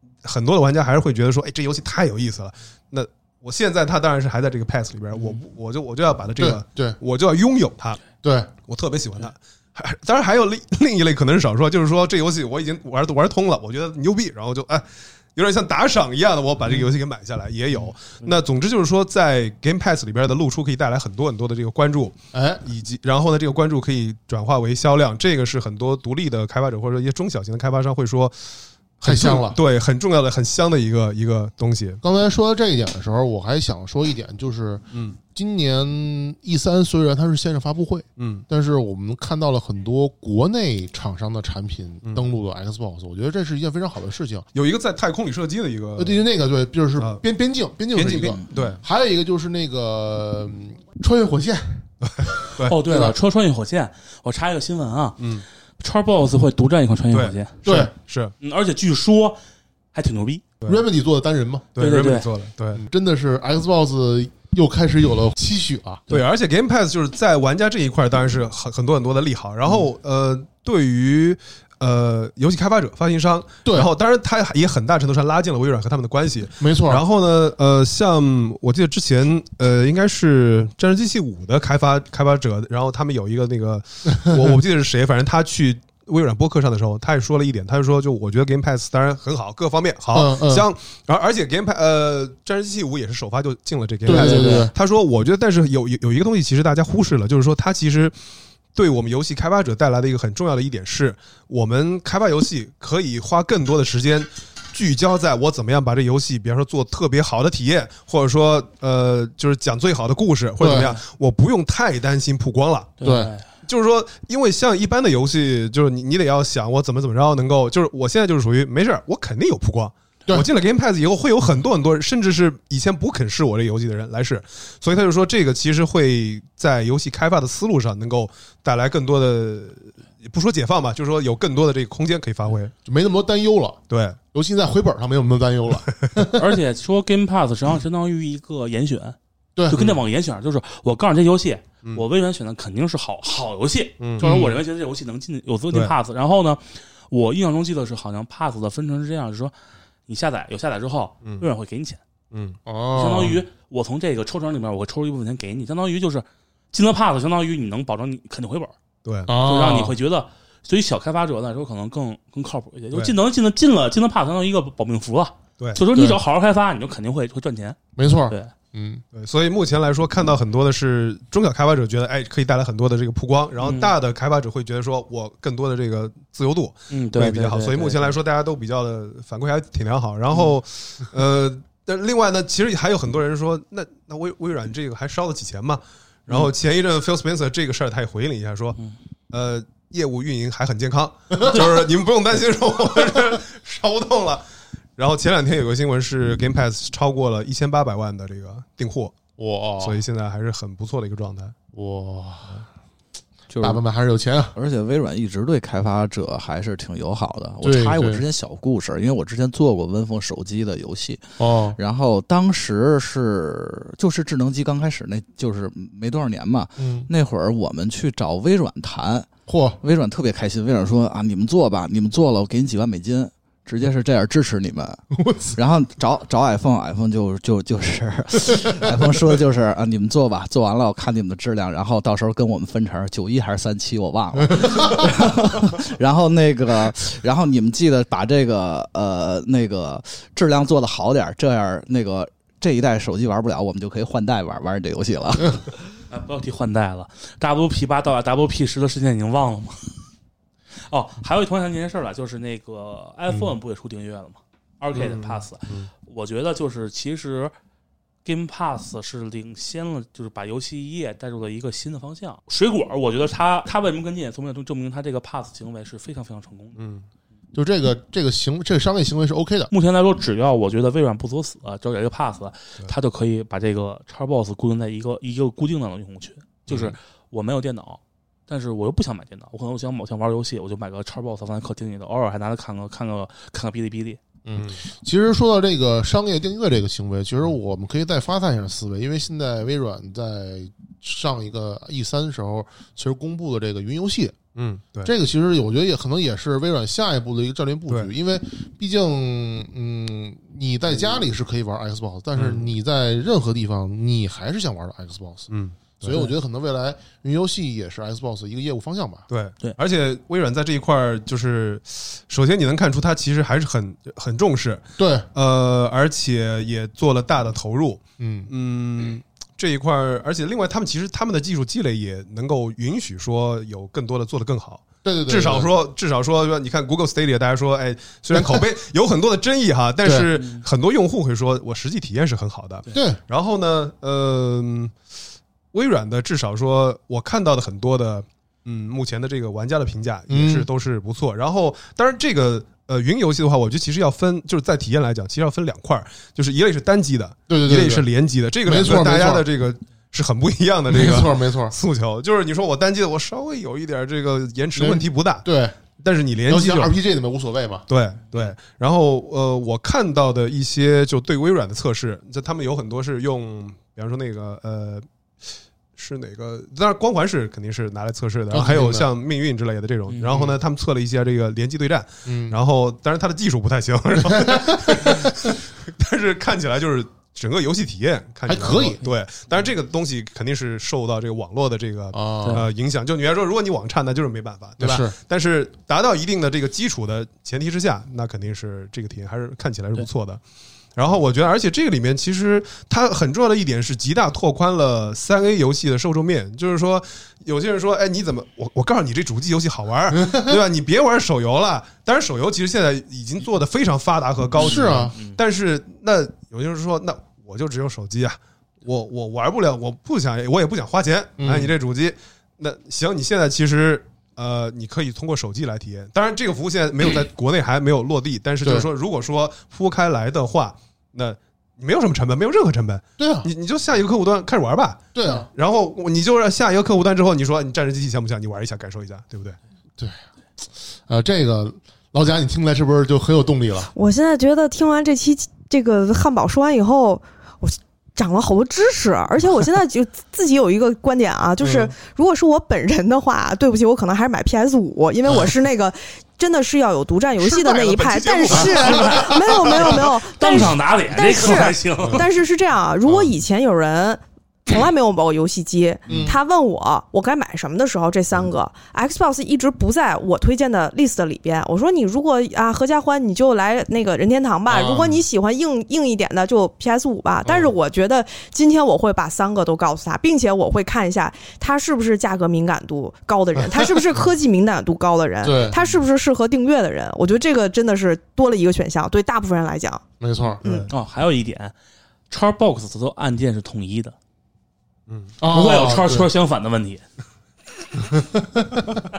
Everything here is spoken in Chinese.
很多的玩家还是会觉得说，哎，这游戏太有意思了。那我现在它当然是还在这个 Pass 里边，我不我就我就要把它这个，嗯对我就要拥有它，对我特别喜欢它。还当然还有另另一类可能是少数，就是说这游戏我已经玩玩通了，我觉得牛逼，然后就哎。有点像打赏一样的，我把这个游戏给买下来也有。嗯那总之就是说，在 Game Pass 里边的露出可以带来很多很多的这个关注，对，哎，以及然后呢，这个关注可以转化为销量，这个是很多独立的开发者或者说一些中小型的开发商会说很太香重了对，很重要的、很香的一个一个东西。刚才说到这一点的时候，我还想说一点，就是，嗯，今年 E 三虽然它是线上发布会，嗯，但是我们看到了很多国内厂商的产品嗯登陆了 Xbox，、我觉得这是一件非常好的事情。有一个在太空里射击的一个呃，对于那个对，就是啊边边境，边境边是境一个边，对还有一个就是那个嗯穿越火线，哦，对对了，吧车穿越火线，我查一个新闻啊，嗯，叉 boss 会独占一款穿越火线，对是嗯，而且据说还挺牛逼。对 Remedy 做的单人嘛，对对 r e 对 m 做的，对真的是 Xbox 又开始有了期许啊。对，而且 Game Pass 就是在玩家这一块，当然是很很多很多的利好。然后嗯呃，对于呃游戏开发者、发行商，对然后当然它也很大程度上拉近了微软和他们的关系。没错。然后呢，呃，像我记得之前，呃，应该是《战争机器五》的开发开发者，然后他们有一个那个， 我我不记得是谁，反正他去微软播客上的时候，他也说了一点，他就说，就我觉得 Game Pass 当然很好，各方面好嗯，嗯像而而且 Game Pass 呃，《战争机器五》也是首发就进了这对对 Game Pass。对对，他说，我觉得，但是有有有一个东西，其实大家忽视了，就是说，它其实对我们游戏开发者带来的一个很重要的一点是，我们开发游戏可以花更多的时间聚焦在我怎么样把这游戏，比方说做特别好的体验，或者说呃，就是讲最好的故事，或者怎么样，我不用太担心曝光了。对就是说，因为像一般的游戏，就是你你得要想我怎么怎么着能够，就是我现在就是属于没事儿，我肯定有曝光。对我进了 Game Pass 以后，会有很多很多，甚至是以前不肯试我这游戏的人来试，所以他就说，这个其实会在游戏开发的思路上能够带来更多的，呃不说解放吧，就是说有更多的这个空间可以发挥。就没那么多担忧了。对，尤其在回本上没有那么多担 忧了。 而且说 Game Pass 实际上嗯相当于一个严选，对就跟那网易严选，就是我告诉你这游戏，嗯我微软选的肯定是好好游戏，嗯就是我认为觉得这游戏能进有资格进对 Pass。然后呢，我印象中记得是好像 Pass 的分成是这样，是说你下载有下载之后，嗯微软会给你钱，嗯，哦相当于我从这个抽成里面我抽一部分钱给你，相当于就是进了 Pass，相当于你能保证你肯定回本，对，就就让你会觉得。对于小开发者来说，可能更更靠谱一些。就对进能进了进了进了 Pass，相当于一个保命符了。对哦所以说你对只要好好开发，你就肯定会会赚钱。没错。对，嗯，对，所以目前来说，看到很多的是中小开发者觉得，哎，可以带来很多的这个曝光，然后嗯大的开发者会觉得说，我更多的这个自由度，嗯，会比较好。所以目前来说，大家都比较的反馈还挺良好。然后，呃，但另外呢，其实还有很多人说，那那微微软这个还烧了几钱嘛？然后前一阵 Phil Spencer 这个事儿，他也回应了一下，说，呃，业务运营还很健康， 就是你们不用担心说我这烧不动了。然后前两天有个新闻是 Game Pass 超过了一千八百万的这个订货，哇，所以现在还是很不错的一个状态。哇，就是大。老板还是有钱啊。而且微软一直对开发者还是挺友好的。我对插一个对我之前小故事，因为我之前做过 Win 手机的游戏，哦，然后当时是就是智能机刚开始，那就是没多少年嘛。嗯，那会儿我们去找微软谈，嚯，微软特别开心。微软说啊，你们做吧，你们做了，我给你几万美金，直接是这样支持你们。然后找找 iPhone，iPhone 就就就是 iPhone 说的就是啊，你们做吧，做完了我看你们的质量，然后到时候跟我们分成九一还是三七，我忘了。然后那个，然后你们记得把这个呃那个质量做的好点儿，这样那个。这一代手机玩不了，我们就可以换代玩玩你这游戏了。啊，不要提换代了，WP 八到 WP 十的事件已经忘了吗？ 哦，还有一同样一件事儿了，就是那个 iPhone 不也出订阅了吗、a r c a d e Pass，、我觉得就是其实 Game Pass 是领先了，就是把游戏业带入了一个新的方向。水果，我觉得它它为什么跟电影聪明，就证明它这个 Pass 行为是非常非常成功的。嗯，就这个这个行这个商业行为是 OK 的。目前来说，只要我觉得微软不作死，只要有一个 pass，它就可以把这个 Xbox 固定在一个一个固定的用户群。嗯就是我没有电脑，但是我又不想买电脑，我可能我想我想玩游戏，我就买个 Xbox 放在客厅里头，偶尔还拿它看个看个看个哔哩哔哩。嗯，其实说到这个商业订阅这个行为，其实我们可以再发散一下思维，因为现在微软在上一个 E 三时候，其实公布了这个云游戏，嗯，对，这个其实我觉得也可能也是微软下一步的一个战略布对局，因为毕竟，嗯，你在家里是可以玩 Xbox，但是嗯你在任何地方，你还是想玩 Xbox，嗯。所以我觉得可能未来云游戏也是 Xbox 一个业务方向吧。对对而且微软在这一块儿，就是首先你能看出它其实还是很很重视，对，呃，而且也做了大的投入，嗯，嗯，这一块儿，而且另外他们其实他们的技术积累也能够允许说有更多的做得更好，对对对，至少对说至少说，你看 Google Stadia，大家说，哎，虽然口碑有很多的争议哈，但是很多用户会说我实际体验是很好的，对然后呢，呃，微软的至少说我看到的很多的，嗯，目前的这个玩家的评价也是、嗯都是不错。然后，当然这个呃云游戏的话，我觉得其实要分，就是在体验来讲，其实要分两块儿，就是一类是单机的，对对一对类对是联机的。这个没两错个大没家错的这个是很不一样的这没个错没错， 诉求。就是你说我单机的，我稍微有一点这个延迟问题不大，对，但是你联然后机像就 RPG 里面无所谓嘛，对对，然后呃，我看到的一些就对微软的测试，就他们有很多是用，比方说那个呃，是哪个？当然光环是肯定是拿来测试的，啊然后还肯有定的像命运之类的这种。嗯然后呢，他们测了一些这个联机对战，嗯，然后当然它的技术 不太行，然后但是看起来就是。整个游戏体验看起来还可以对，但是这个东西肯定是受到这个网络的这个啊，呃影响。就你要说，如果你网站，那就是没办法，对吧？是但是达到一定的这个基础的前提之下，那肯定是这个体验还是看起来是不错的。然后我觉得，而且这个里面其实它很重要的一点是极大拓宽了三 A 游戏的受众面，就是说有些人说，哎，你怎么我我告诉你这主机游戏好玩儿，对吧？你别玩手游了。当然，手游其实现在已经做的非常发达和高级是了，啊，嗯但是那有些人说，那我就只有手机啊，我我玩不了，我不想，我也不想花钱。嗯哎，你这主机，那行，你现在其实呃，你可以通过手机来体验。当然，这个服务现在没有在国内还没有落地，但是就是说，如果说铺开来的话，那没有什么成本，没有任何成本，对啊，你你就下一个客户端开始玩吧。对啊，然后你就让下一个客户端之后，你说你战士机器想不想？你玩一下，感受一下，对不对？呃，这个老贾，你听来是不是就很有动力了？我现在觉得听完这期这个汉堡说完以后，我长了好多知识，而 且我现在就自己有一个观点啊，就是嗯如果是我本人的嗯话，对不起，我可能还是买 PS 五，因为我是那个真的是要有独占游戏的那一派，是买但了是 没有没有没有，但当是场打脸，但这是啊可还 行。但是是这样啊，如果以前有人。从来没有买过游戏机，嗯他问我我该买什么的时候，这三个 Xbox 一直不在我推荐的 list 里边。我说你如果啊合家欢，你就来那个任天堂吧；啊如果你喜欢硬硬一点的，就 PS 五嗯吧。但是我觉得今天我会把三个都告诉他，并且我会看一下他是不是价格敏感度 高的人，他是不是科技敏感度高的人，对他是不是适合订阅的人。我觉得这个真的是多了一个选项，对大部分人来讲。没错儿，嗯哦，还有一点，Xbox 的按键是统一的，嗯，不哦不会有叉圈相反的问题。